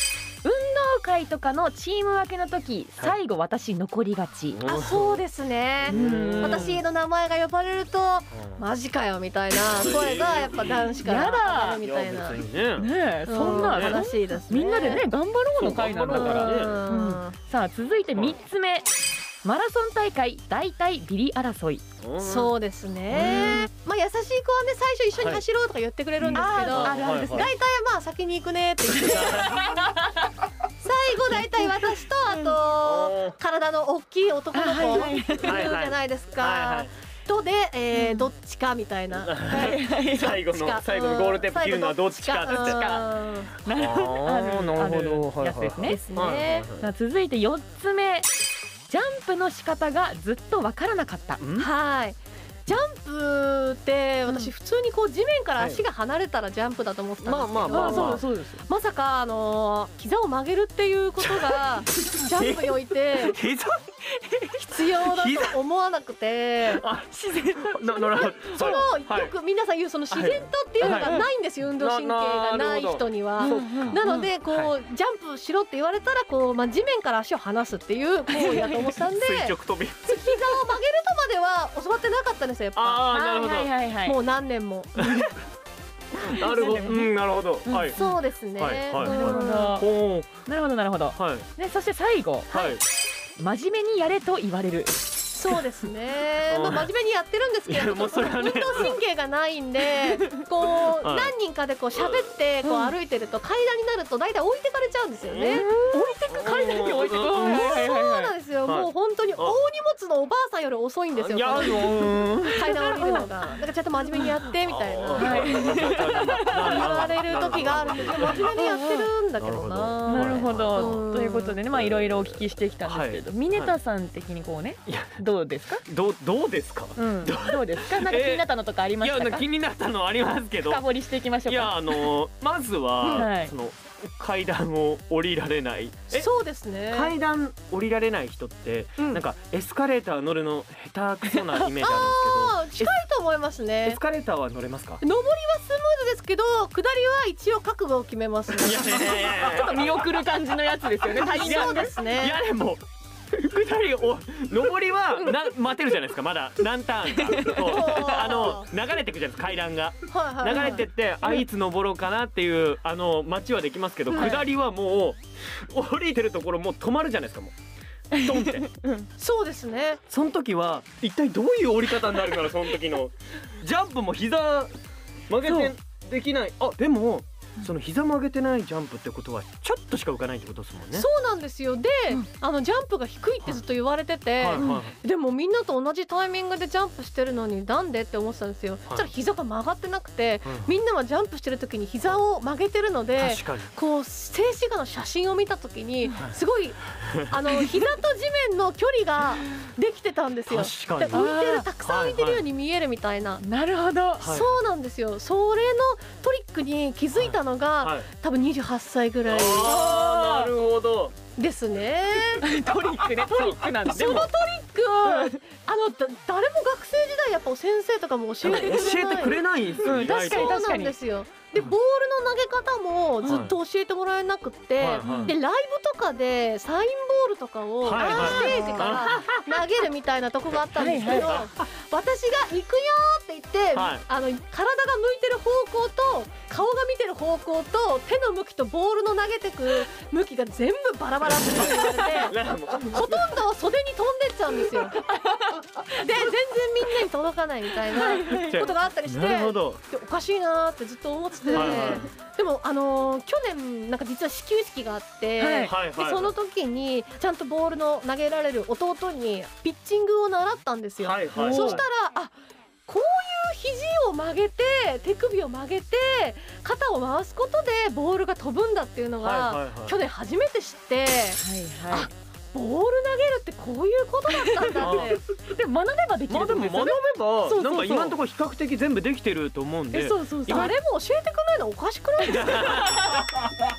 運動会とかのチーム分けの時最後私残りがちあ、そうですねう。ん私の名前が呼ばれるとマジかよみたいな声がやっぱ男子からやだ上がるみたいやな。別にねねえそんなう悲しいですね。みんなでね頑張ろうの会なんだ頑張かろらうねうんさあ続いて3つ目マラソン大会大体ビリ争いそうですね。まあ優しい子はね最初一緒に走ろうとか言ってくれるんですけど、あ大るあるですねはい体まあ先に行くねって言って最後大体私とあと体の大きい男の子あはいいるじゃないですはいはかい。とで、えーどっちかみたいな。 最後どっちのか最後のゴールテープ切るのはどっちかってう言んってなるほどあ あーるなるほどあはいはいはいやつですでねすはいはいね。 さあ続いて4つ目ジャンプの仕方がずっとわからなかったはい。ジャンプって私普通にこう地面から足が離れたらジャンプだと思ってたんですけど、まあまあまあそうですまさかあのー膝を曲げるっていうこと がジャンプにおいて膝必要だと思わなくて。あ自然な なるほどそのよく皆さん言うその自然とっていうのがないんですよ、運動神経がない人には。なのでこう、はジャンプしろって言われたらこう、まあ、地面から足を離すっていう行為だと思っ てたんで垂膝直を飛び曲げるとまでは教わってなかったんですよやっぱ、ああなるほどはいはいはいもはう何年も。なるほどうんなるほどうんはいそうですね、はいはいいなるほうんどほなるほどなるほどうはいねそして最後はい、真面目にやれと言われるそうですね うんまあ、真面目にやってるんですけれいやどもうそれはね運動神経がない んでこう、はい何人かでこう喋ってこううん歩いてると階段になると大体置いてかれちゃうんですよね。階段に置いてくうんはいはいはいそはういなんですよ、はいもう本当に大荷物のおばあさんより遅いんですよいやこあののー階段を降りるのがだからちゃんと真面目にやってみたいなはい言われる時があるんですけど真面目にやってるんだけどななるほど、うんということでねまあいろいろお聞きしてきたんですけど、はいミネタさん的にこうね、いやどうですか、 どうどうですかうん、どうですかなんか気になったのとかありまいしやたか、気になったのありますけど深掘りしていきましょいうやかあのーまずははいその階段を降りられないえそうですね、階段降りられない人ってうんなんかエスカレーター乗るの下手くそなイメージあるんあー近いと思いますですけどエねスカレーターは乗れますか上りはスムーズですけど下りは一応覚悟を決めますねちょっと見送る感じのやつですよね他人そがうですねいやでも下りお上りはな待てるじゃないですかまだ何ターンかこうおーあの流れてくじゃないですか階段がはいはい流はいれてってあいつ登ろうかなっていうあの待ちはできますけどはい下りはもう降りてるところもう止まるじゃないですかもうドンってそうですねその時は一体どういう降り方になるからその時のジャンプも膝曲げてできないあでもその膝曲げてないジャンプってことはちょっとしか浮かないってことですもんねそうなんですよで、あのジャンプが低いってずっと言われてて、はいはいでもみんなと同じタイミングでジャンプしてるのになんでって思ってたんですよ、そしたら膝が曲がってなくてみんなはジャンプしてる時に膝を曲げてるので確かにこう静止画の写真を見た時にすごい あの膝と地面の距離ができてたんですよ確かでに浮いてあーるたくさん浮いてるように見えるみたいな、なるほどはいそうなんですよそれのトリックに気づいたのが、はい多分28歳ぐらいあーなるほどですね。トリックねトリックなんででもくあのだ誰も学生時代やっぱ先生とかも教えてくれない教えてくれないんですようん意外と確かそにうなんですよでボールの投げ方もずっと教えてもらえなくって、はいはいでライブとかでサインボールとかをステはいはいージから投げるみたいなとこがあったんですけど、はいはい私が「行くよ」って言って、はいあの体が向いてる方向と顔が見てる方向と手の向きとボールの投げてく向きが全部バラバラって言われて。なんかもうほとんど袖に飛んでっちゃうんですよ。で全然みんなに届かないみたいなことがあったりして、なるほどでおかしいなーってずっと思ってて、はいはいでもあのー去年なんか実は始球式があって。はいはいはいでその時にちゃんとボールの投げられる弟にピッチングを習ったんですよ、はいはいそしたらあこういう肘を曲げて手首を曲げて肩を回すことでボールが飛ぶんだっていうのが、はいはいはい去年初めて知ってはいはボール投げるってこういうことだった んだっていで学べばできるまあんでですも学べよねばうそうそうなんか今のところ比較的全部できてると思うんでえそうそうそう誰も教えてくれないのおかしくないですか体力